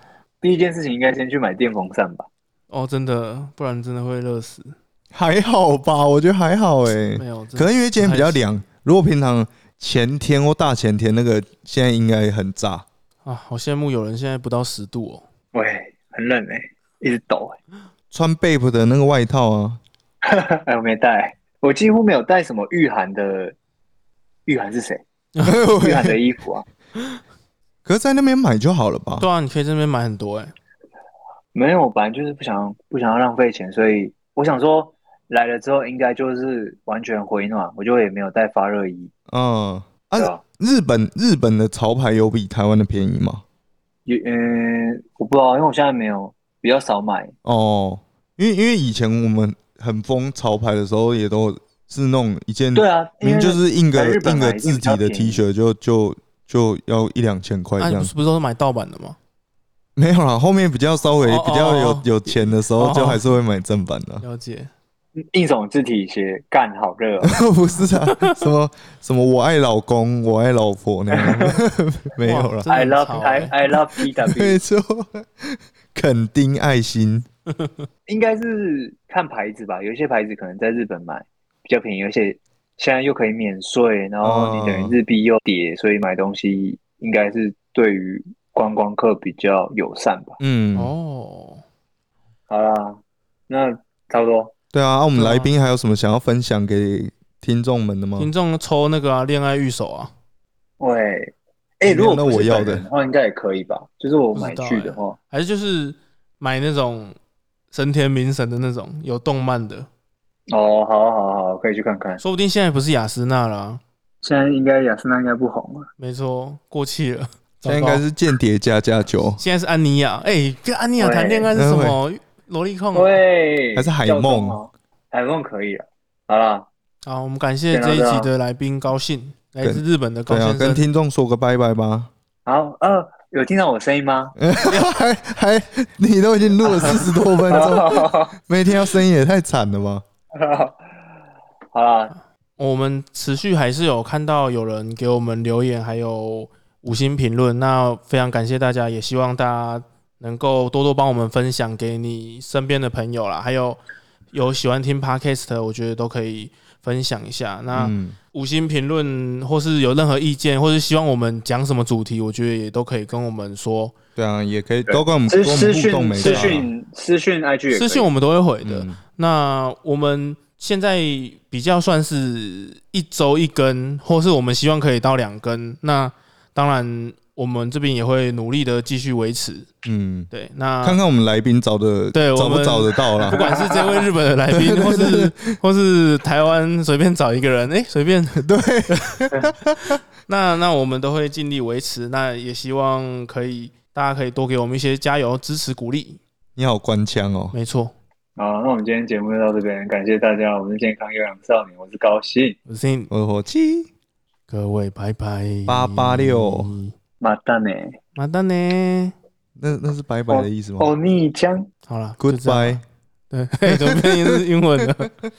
第一件事情应该先去买电风扇吧。哦，真的，不然真的会热死。还好吧，我觉得还好哎、没有，真的可能因为今天比较凉。如果平常前天或大前天那个，现在应该很炸。啊，好羡慕有人现在不到十度哦。喂，很冷哎、一直抖穿 Bape 的那个外套 啊， 哎、哎，我没带，我几乎没有带什么御寒的。御寒是谁？御寒的衣服啊？可是在那边买就好了吧？对啊，你可以这边买很多哎。没有，我本来就是不想不想要浪费钱，所以我想说来了之后应该就是完全回暖，我就也没有带发热衣，嗯对啊，吧？日本日本的潮牌有比台湾的便宜吗？也嗯，我不知道，因为我现在没有比较少买，哦，因为因为以前我们很疯潮牌的时候，也都是那种一件，对啊，因嗯明为明就是印在个日本印买个一定自比较己的便宜 T 恤就就就要一两千块啊，这你不样是。不是都是买盗版的吗？没有啦，后面比较稍微哦哦比较有哦有钱的时哦候，哦就还是会买正版的。 了解。印种字体鞋，干好热、哦，不是啊，什么什么我爱老公，我爱老婆那样， 没有哇了，真的 I 很 love 潮 I 欸哎 I love TW，没错，肯定爱心。应该是看牌子吧，有一些牌子可能在日本买比较便宜，而且现在又可以免税，然后你等哦于日币又跌，所以买东西应该是对于观光客比较友善吧。嗯，哦，好啦，那差不多。对啊，啊我们对啊来宾还有什么想要分享给听众们的吗？听众抽那个啊，恋爱御守啊，喂，哎、没有如果嗯那不是我要本的人的话，应该也可以吧？就是我不知买道去哎的欸话，还是就是买那种神田明神的那种有动漫的，哦，好啊好啊好啊，可以去看看。说不定现在不是雅诗娜啦、现在应该雅诗娜应该不红了。没错，过气了。 现在应该是间谍加加酒，现在是安妮亚，哎、跟安妮亚喂谈恋爱是什么？萝莉控、啊。喂，还是海叫梦中哦海梦可以了。啊好啦，好，我们感谢啊这一集的来宾高兴，来自日本的高对啊，先跟生。听众说个拜拜吧。 好，呃，有听到我声音吗？哎还还，你都已经录了四十 多分 钟，每天要声音也太惨了吧？好啦，我们持续还是有看到有人给我们留言，还有五星评论，那非常感谢大家，也希望大家能够多多帮我们分享给你身边的朋友啦，还有有喜欢听 podcast，的我觉得都可以分享一下。那、嗯，五星评论，或是有任何意见，或是希望我们讲什么主题，我觉得也都可以跟我们说，对啊，也可以对都跟我们跟私我私们互动讯没私差啊。讯私讯 IG 也可私以信我们都会回的。嗯那我们现在比较算是一周一根，或是我们希望可以到两根。那当然，我们这边也会努力的继续维持。嗯，对，那看看我们来宾找的，啊对找我不们找得到啦不。管是这位日本的来 宾，或是或是台湾随便找一个人，哎、随 便对。 那那我们都会尽力维持，那也希望可以大家可以多给我们一些加油、支持、鼓励。你好官腔 哦，没错，好，那我们今天节目就到这边，感谢大家，我们是健康优良少年，我是高兴，我是 Tim，我的火鸡。各位拜拜， 886马蛋呢？马丹呢？那那是拜拜的意思吗哦，你将好了就这样？Goodbye， 对，怎么变成是英文了？